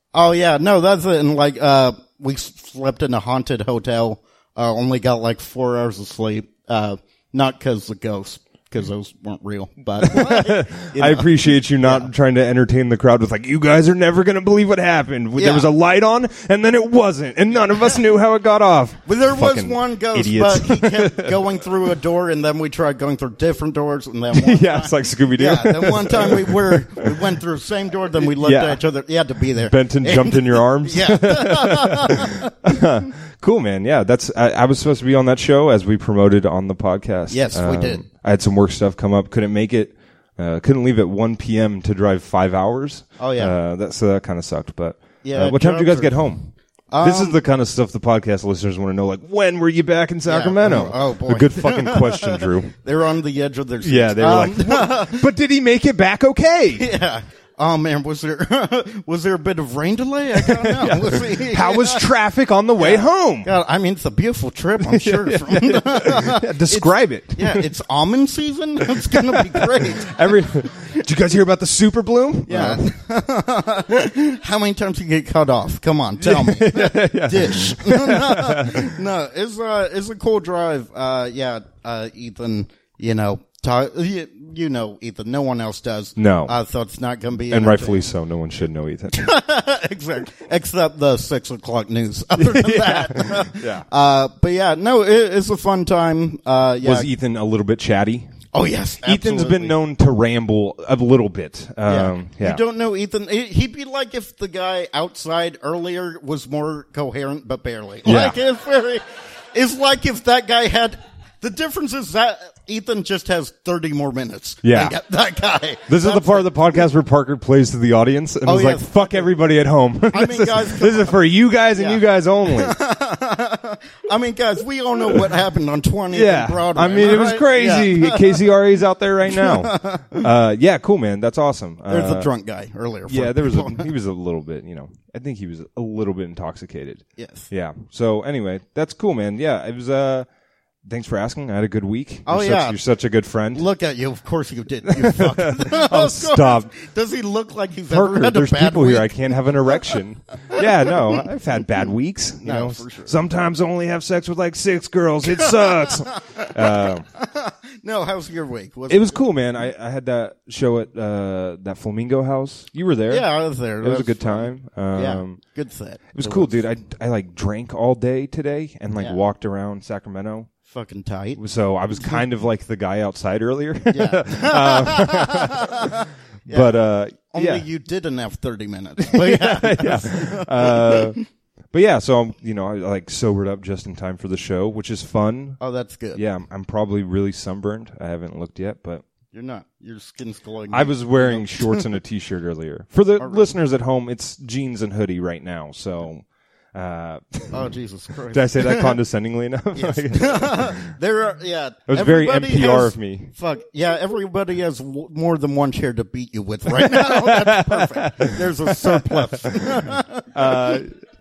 Oh yeah, no, that's it. And like, uh, we slept in a haunted hotel. Uh, only got like four hours of sleep. Uh, not because the ghosts, because those weren't real. But you know, I appreciate you not trying to entertain the crowd with like, you guys are never going to believe what happened. There Yeah. was a light on and then it wasn't and none of us knew how it got off. but there was Fucking one ghost, idiots. but he kept going through a door, and then we tried going through different doors, and then one yeah, time, it's like Scooby Doo. yeah, then one time we were we went through the same door, then we looked Yeah. at each other. You had to be there. Benton jumped in your arms. yeah, Cool, man. Yeah, that's. I, I was supposed to be on that show as we promoted on the podcast. Um, Yes, we did. I had some work stuff come up. Couldn't make it. Uh, couldn't leave at 1 p.m. to drive five hours. Oh, yeah. Uh, that so that kind of sucked. But Yeah, uh, what time did you guys drugs get are- home? this Um, is the kind of stuff the podcast listeners want to know. Like, when were you back in Sacramento? oh, oh, boy. a good fucking question, Drew. they were on the edge of their seats. Yeah, they were Um, like, "What? but did he make it back okay? Yeah. Oh man, was there was there a bit of rain delay? I don't know. We'll see. How was traffic on the way home? God, I mean, it's a beautiful trip. I'm sure. From Yeah, describe it. yeah, it's almond season. It's gonna be great. Every, did you guys hear about the super bloom? Yeah. How many times you get cut off? Come on, tell me. Dish. no, it's a it's a cool drive. Uh, yeah, uh, Ethan. You know, ta- you, you know, Ethan. No one else does. No. I thought it's not gonna be And entertaining. rightfully so. No one should know Ethan. Exact- except the six o'clock news. Other than that, Uh, but yeah, no, it, it's a fun time. Uh, yeah. Was Ethan a little bit chatty? oh yes, Ethan's been absolutely. known to ramble a little bit. Um, yeah. You don't know Ethan. He- He'd be like if the guy outside earlier was more coherent, but barely. Yeah. Like if it's like if that guy had. The difference is that Ethan just has thirty more minutes. Yeah. Than that guy. this is the part of the podcast where Parker plays to the audience and Oh, is yeah. like, fuck everybody at home. mean, this, is, guys, this is for you guys and Yeah. you guys only. I mean, guys, we all know what happened on twenty. yeah. and Broadway. I mean, it all was right? crazy. Yeah. KCRA's out there right now. Uh, yeah, cool, man. That's awesome. Uh, There's a drunk guy earlier. Yeah, for there was people. a, he was a little bit, you know. I think he was a little bit intoxicated. Yes. Yeah. So anyway, that's cool, man. Yeah, it was. uh Thanks for asking. I had a good week. Oh, you're yeah. such, you're such a good friend. Look at you. Of course you did. You fuck. Of course. stop. Does he look like he's ever Parker, had a there's bad people week? here. I can't have an erection. yeah, no, I've had bad weeks. You No, know, for sure. sometimes I only have sex with like six girls. It sucks. No, how's your week? Was it was cool, man. I, I had that show at uh, that Flamingo House. You were there. Yeah, I was there. it was a good time. Um, Yeah, good set. It was cool, dude. I, I like drank all day today and like Yeah. walked around Sacramento. Fucking tight. So I was kind of like the guy outside earlier. Yeah. But uh Only yeah. you didn't have thirty minutes. But yeah, Uh, but yeah, so I'm, you know, I like sobered up just in time for the show, which is fun. oh, that's good. Yeah, I'm, I'm probably really sunburned. I haven't looked yet, but You're not. Your skin's glowing. I was wearing shorts and a t-shirt earlier. For the listeners at home, it's jeans and hoodie right now. So, uh, Oh Jesus Christ! did I say that condescendingly enough? there are yeah. It was very NPR of me. Fuck yeah! Everybody has w- more than one chair to beat you with right now. That's perfect. There's a surplus.